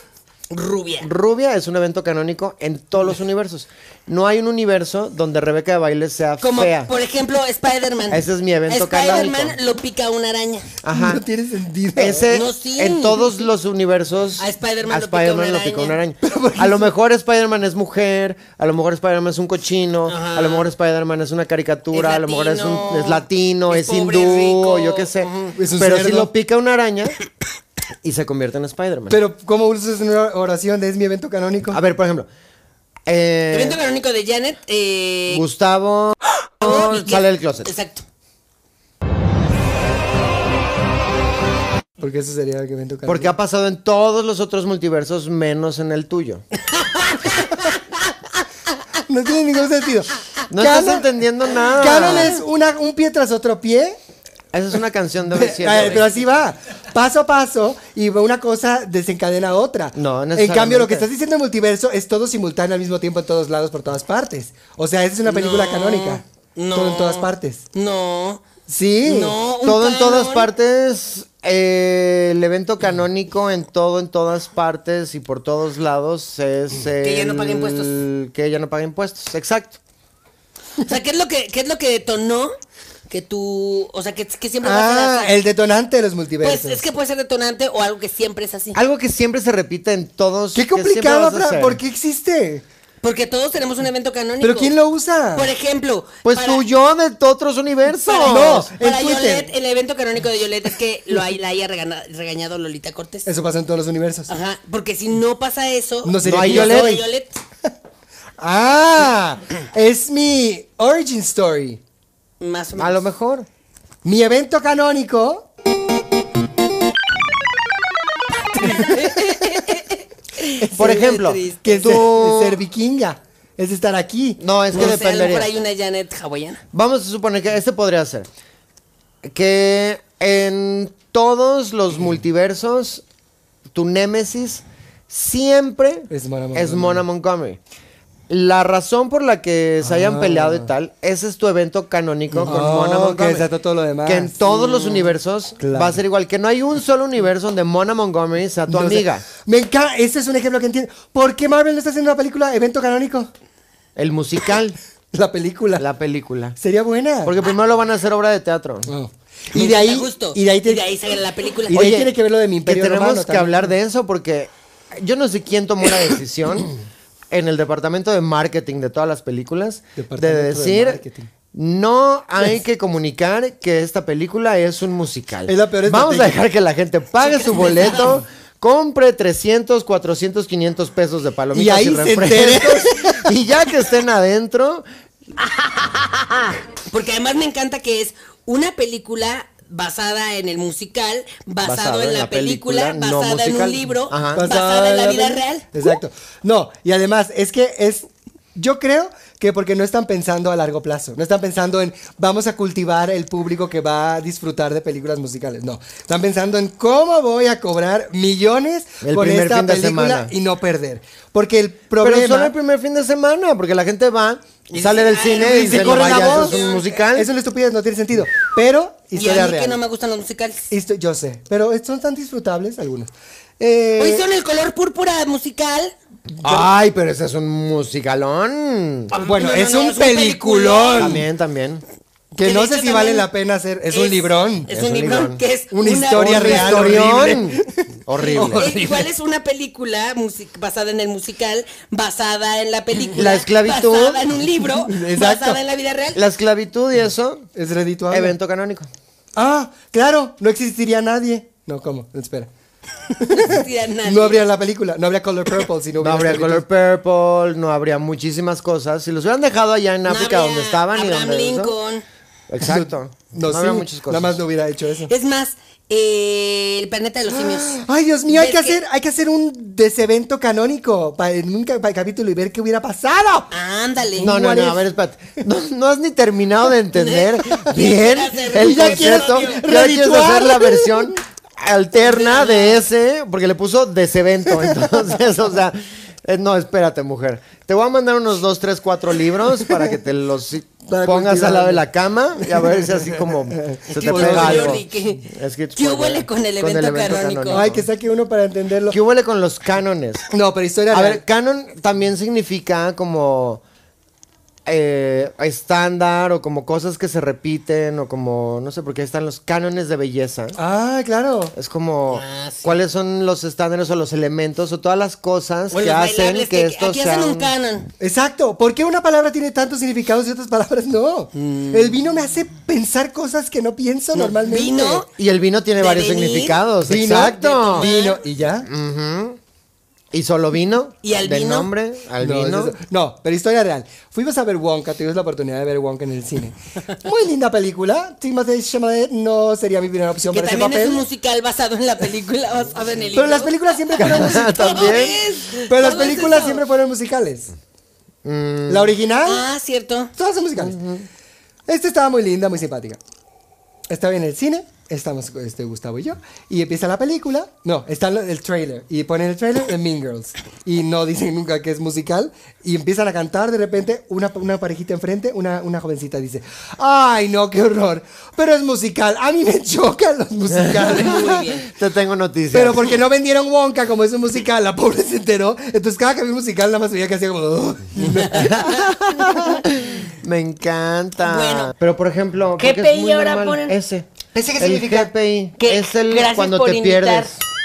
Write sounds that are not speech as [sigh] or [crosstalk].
Rubia. rubia, es un evento canónico en todos los universos. No hay un universo donde Rebeca de baile sea Como, fea. por ejemplo, Spider-Man. Ese es mi evento Spider-Man canónico. Eh. lo pica una araña. Ajá. [laughs] No tiene sentido. Ese, No, sí. en todos los universos, A Spider-Man a lo picó Spider-Man una lo picó una araña. araña. A lo mejor Spider-Man es mujer, a lo mejor Spider-Man es un cochino, Ajá. a lo mejor Spider-Man es una caricatura, Es a lo mejor es, un, latino, es latino, es, es pobre, hindú, rico, yo qué sé. ujú. Es un Pero si cerdo. lo pica una araña y se convierte en Spider-Man. Pero, ¿cómo usas una oración de es mi evento canónico? A ver, por ejemplo, eh, evento canónico de Janet. Eh, Gustavo [gasps] ¿no? Y que- sale del closet. Exacto. Porque eso sería el evento canónico. Porque ha pasado en todos los otros multiversos menos en el tuyo. Ah, No tiene ningún sentido. No estás entendiendo nada. Canon es una, un pie tras otro pie. Esa es una canción de Pe- eh, pero B7. así va, paso a paso, y va una cosa desencadena otra. No, En cambio, lo necesariamente. que estás diciendo en multiverso es todo simultáneo al mismo tiempo en todos lados, por todas partes. O sea, esa es una película No, canónica. no. Todo en todas partes. No. Sí. No, un Todo en todas canon. partes, eh, el evento canónico en todo, en todas partes y por todos lados es... Que ya no paga el- impuestos. Que ya no paga impuestos, exacto. O sea, ¿qué es lo que, qué es lo que detonó que tú. O sea, que, que siempre va a Ah, ser así? el detonante de los multiversos. Pues es que puede ser detonante o algo que siempre es así. Algo que siempre se repite en todos... Qué que siempre complicado, vas a Fran, hacer. ¿por qué existe? Porque todos tenemos un evento canónico. ¿Pero quién lo usa? Por ejemplo. Pues para- tú, yo de otros universos. Para, No, en para Twitter. Yolette, el evento canónico de Yolette es que lo hay, la haya regana- regañado Lolita Cortés. Eso pasa en todos los universos. Ajá, porque si no pasa eso, No sería hay Yolette. soy Yolette. Ah, es mi origin story. Más Ah, o menos. A lo mejor. Mi evento [laughs] canónico. Por Sí, ejemplo, triste. que es de- tú- de ser vikinga. Es de estar aquí. No, es que No sé, a lo dependería. mejor hay una Janet hawaiana. Vamos a suponer que este podría ser. Que en todos [clears throat] los multiversos, tu némesis siempre Es Mona es Mona Montgomery. La razón por la que se hayan Ah. peleado y tal, ese es tu evento canónico con Oh, Mona que Montgomery. desató todo lo demás. Que en todos los universos claro. va a ser igual. Que no hay un solo universo donde Mona Montgomery sea tu No sé. amiga. me encanta. Ese es un ejemplo que entiendo. ¿Por qué Marvel no está haciendo una película evento canónico? El musical, La película. la película. Sería buena. Porque primero lo van a hacer obra de teatro. No. Me Y de gusta, ahí. justo. Y de ahí, te- sale la película. Y de ahí tiene que ver lo de mi imperio Que tenemos romano que también. hablar de eso porque yo no sé quién tomó [coughs] la decisión en el departamento de marketing de todas las películas de Departamento de decir marketing. no hay que comunicar que esta película es un musical. Es la peor Vamos a estrategia. dejar que la gente pague su [laughs] boleto. Compre 300, 400, 500 pesos de palomitas y, Y ahí se entere. refrescos, Y ya que estén adentro, Porque además me encanta que es una película basada en el musical, basado, en la, película, película, no basada en musical. un libro, Ajá. basada, en la vida real. Exacto. No, y además es que es. Yo creo que porque no están pensando a largo plazo. No están pensando en vamos a cultivar el público que va a disfrutar de películas musicales. No. Están pensando en cómo voy a cobrar millones El con primer esta fin de película semana. y no perder. Porque el problema. Pero solo el primer fin de semana, porque la gente va, Y sale del dice, cine "Ay, y se se corre corre la la voz". Es un musical. Es una estupidez, no tiene sentido. Pero, Y historia a mí que real. no me gustan los musicales. Histo- yo sé, pero son tan disfrutables algunos. Eh, Hoy son el color púrpura musical. Ay, pero ese es un musicalón. bueno, No, no, es, no, un es un peliculón. peliculón. También, también. Que, Que no de sé hecho si vale también la pena hacer. Es, un librón. Es, un, librón, que es Una historia Un real, historión. [laughs] Horrible. Eh, Igual es una película musi- basada en el musical, basada en la película, La esclavitud. basada en un libro, Exacto. basada en la vida real. La esclavitud y eso, Es redituable. evento canónico. Ah, claro, no existiría nadie. No, ¿cómo? Espera. No existiría nadie. No habría la película, no habría Color Purple si No no hubiera habría escrito- Color Purple, no habría muchísimas cosas. Si los hubieran dejado allá en No África habría donde estaban y Abraham donde eso. Lincoln. Exacto. No, No, sí, habría muchas cosas. Nada más no hubiera hecho eso. Es más, eh, el planeta de los simios. Ay, Dios mío, ¿Ves hay que hacer, hay que hacer un desevento canónico para en un ca- para el capítulo y ver qué hubiera pasado. Ándale. No, no, What no, if? a ver, espérate. No, no has ni terminado de [laughs] entender bien hacer el un ya concepto. episodio. Ya quieres Redituar. hacer la versión alterna de ese, porque le puso desevento. Entonces, o [laughs] sea, eh, no, espérate, mujer. Te voy a mandar unos dos, tres, cuatro libros para que te los para pongas al lado de cultivarlo. la cama y a ver si así como se te hubo, pega algo. Johnny? ¿Qué- Es que- qué hubo con el evento canónico? Ay, que saque uno para entenderlo. ¿Qué huele con los cánones? No, pero historia A real. ver, canon también significa como eh, estándar o como cosas que se repiten o como, no sé, porque ahí están los cánones de belleza. Ah, claro. Es como Ah, sí. cuáles son los estándares o los elementos o todas las cosas O que los hacen bailables que, esto aquí sea hacen un un- canon. Exacto. ¿Por qué una palabra tiene tantos significados y otras palabras no? El vino me hace pensar cosas que no pienso normalmente. Vino Y el vino tiene De varios venir, significados, Vino, exacto. Mm, de Vino. ¿Y ya? Y solo vino. ¿Y al del vino? nombre, al no, vino. es eso. No, pero historia real. Fuimos a ver Wonka, tuvimos la oportunidad de ver Wonka en el cine. Muy linda película. Timothée Chalamet no sería mi primera opción que para ese también es papel. un musical basado en la película, basado en el libro. pero las películas siempre [laughs] fueron musicales. También. Pero las películas siempre fueron musicales. La original, Ah, cierto. todas son musicales. Esta estaba muy linda, muy simpática. Estaba en el cine, estamos este, Gustavo y yo, y empieza la película. No, está lo- el trailer. Y ponen el trailer de Mean Girls. Y no dicen nunca que es musical. Y empiezan a cantar de repente una, una parejita enfrente, una, una jovencita dice, ay no, qué horror. Pero es musical. A mí me chocan [laughs] los musicales. [laughs] Te tengo noticias. Pero porque no vendieron Wonka como es un musical, la pobre se enteró. Entonces cada que vi un musical nada más veía que hacía como... "Ugh". Me encanta. Bueno. pero por ejemplo, ¿Qué porque es PI muy ahora normal, ponen? Ese. ¿Ese qué El significa? GPI. Que- es el gracias cuando por te invitar. pierdes.